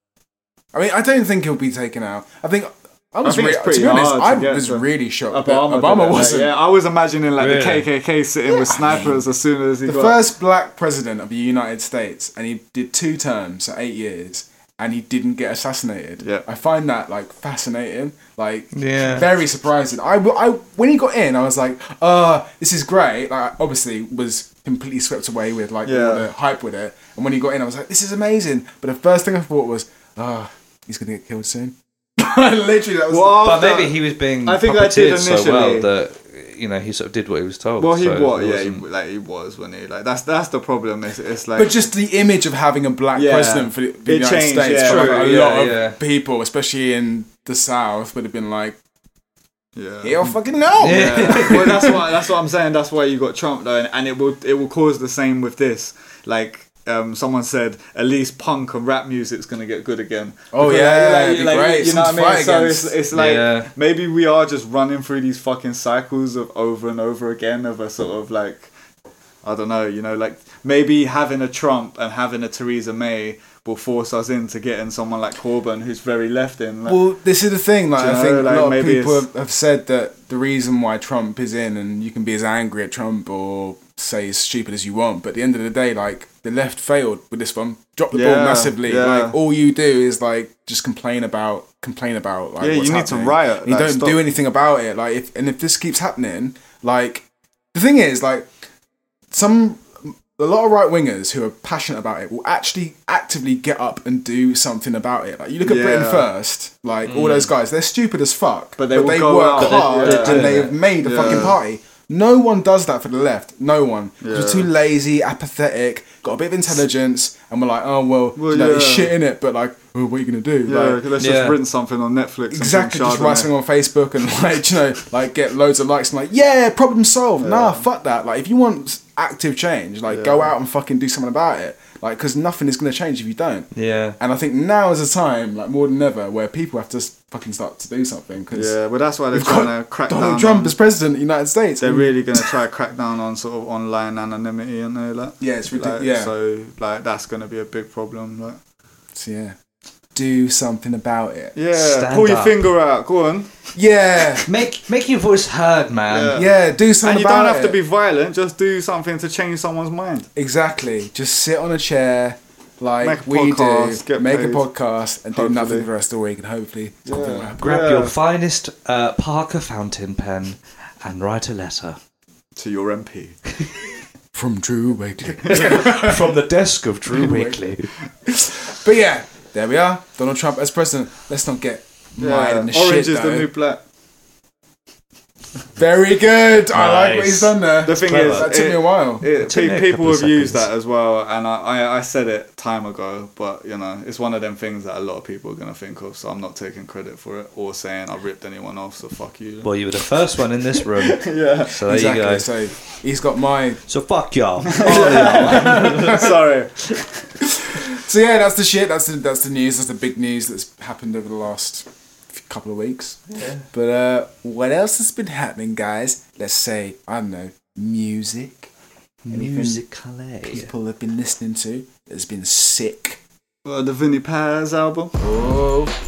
I mean, I don't think he'll be taken out. I think. I was think really, it's pretty to be honest, hard to I get was to- really shocked. that Obama, did it, Obama like, wasn't. yeah, I was imagining like Really? the KKK sitting with snipers as soon as he The got. first black president of the United States, and he did two terms, so eight years, and he didn't get assassinated. Yeah. I find that like fascinating, like Yeah. very surprising. I, w- I- when he got in, I was like, uh, this is great. Like, I obviously was completely swept away with like all Yeah. the hype with it, and when he got in, I was like, this is amazing. But the first thing I thought was, ah, he's gonna get killed soon. Literally, that was. Well, But after- maybe he was being I think I did puppeteered so well initially. that you know he sort of did what he was told. Well, he so was. it Yeah, he, wasn't- like he was when he like that's that's the problem. It's, it's like But just the image of having a black Yeah. president for the, the It United changed, States yeah. for like True, a yeah, lot of yeah. people, especially in the South, would have been like, yeah. "You don't fucking know." Yeah. well, that's why that's what I'm saying. That's why you got Trump though, and, and it will it will cause the same with this. Like uh, um, someone said at least punk and rap music's gonna get good again. Oh, Because, yeah, yeah, it'd be great. You know Something what to I mean? fight So against. it's, it's like Yeah. maybe we are just running through these fucking cycles of over and over again of a sort of like I don't know, you know, like maybe having a Trump and having a Theresa May will force us into getting someone like Corbyn who's very left in. Like, Well, this is the thing. Like, Do you I know, think like, a lot of maybe people it's- have, have said that the reason why Trump is in, and you can be as angry at Trump or say as stupid as you want, but at the end of the day, like the left failed with this one, dropped the ball Yeah, massively. yeah. Like all you do is like just complain about, complain about. Like, Yeah, what's you need to happening. riot, You like, don't stop. do anything about it. Like, if and if this keeps happening, like the thing is, like some a lot of right wingers who are passionate about it will actually actively get up and do something about it. Like you look at Britain Yeah. Mm. first, like all those guys, they're stupid as fuck, But they will go work out. hard But they- and they do they've it. made a Yeah. fucking party. No one does that for the left. No one. 'Cause We're Yeah. too lazy, apathetic, got a bit of intelligence, and we're like, oh well, Well, you know, there's yeah. shit in it, but like, well, what are you gonna do? yeah, like, let's Yeah. just print something on Netflix. and exactly drink just write Chardonnay. something on Facebook and like you know like get loads of likes and like yeah problem solved nah fuck that like if you want active change like go out and fucking do something about it like because nothing is going to change if you don't Yeah. and I think now is a time like more than ever where people have to s- fucking start to do something because Yeah, well, that's why they're we've trying got to crack Donald down. Trump on- as president of the United States they're and- really going to try to crack down on sort of online anonymity and all that. Yeah, it's ridic- Like, yeah. So like that's going to be a big problem. Like so, yeah do something about it yeah, Stand pull your up. finger out. Go on. yeah Make make your voice heard, man. yeah do something And you about don't have it. to be violent. Just do something to change someone's mind. Exactly. Just sit on a chair like Make a we podcast, do, get make a paid. podcast, and do Hopefully. nothing for the rest of the week, and hopefully something will happen. Grab Yeah. your finest uh, Parker fountain pen and write a letter To your MP. From Drew Wakely. from the desk of Drew Wakely. but yeah, there we are. Donald Trump as president. Let's not get mired in the Orange shit. is though. the new black. Very good. I like what Nice. he's done there. The thing is, that took it- me a while. It, took me pe- a people couple of have used seconds. that as well, and I, I, I said it time ago, but you know, it's one of them things that a lot of people are gonna think of. So I'm not taking credit for it or saying I ripped anyone off. So fuck you. Well, you were the first one in this room. yeah, So there exactly. you go. So he's got my. So fuck y'all. sorry. So yeah, that's the shit. That's the that's the news. That's the big news that's happened over the last f- couple of weeks. Yeah. But uh, what else has been happening, guys? Let's say I don't know music. Anything Musically. people have been listening to has been sick. Well, Uh, the Vinnie Paz album, Oh,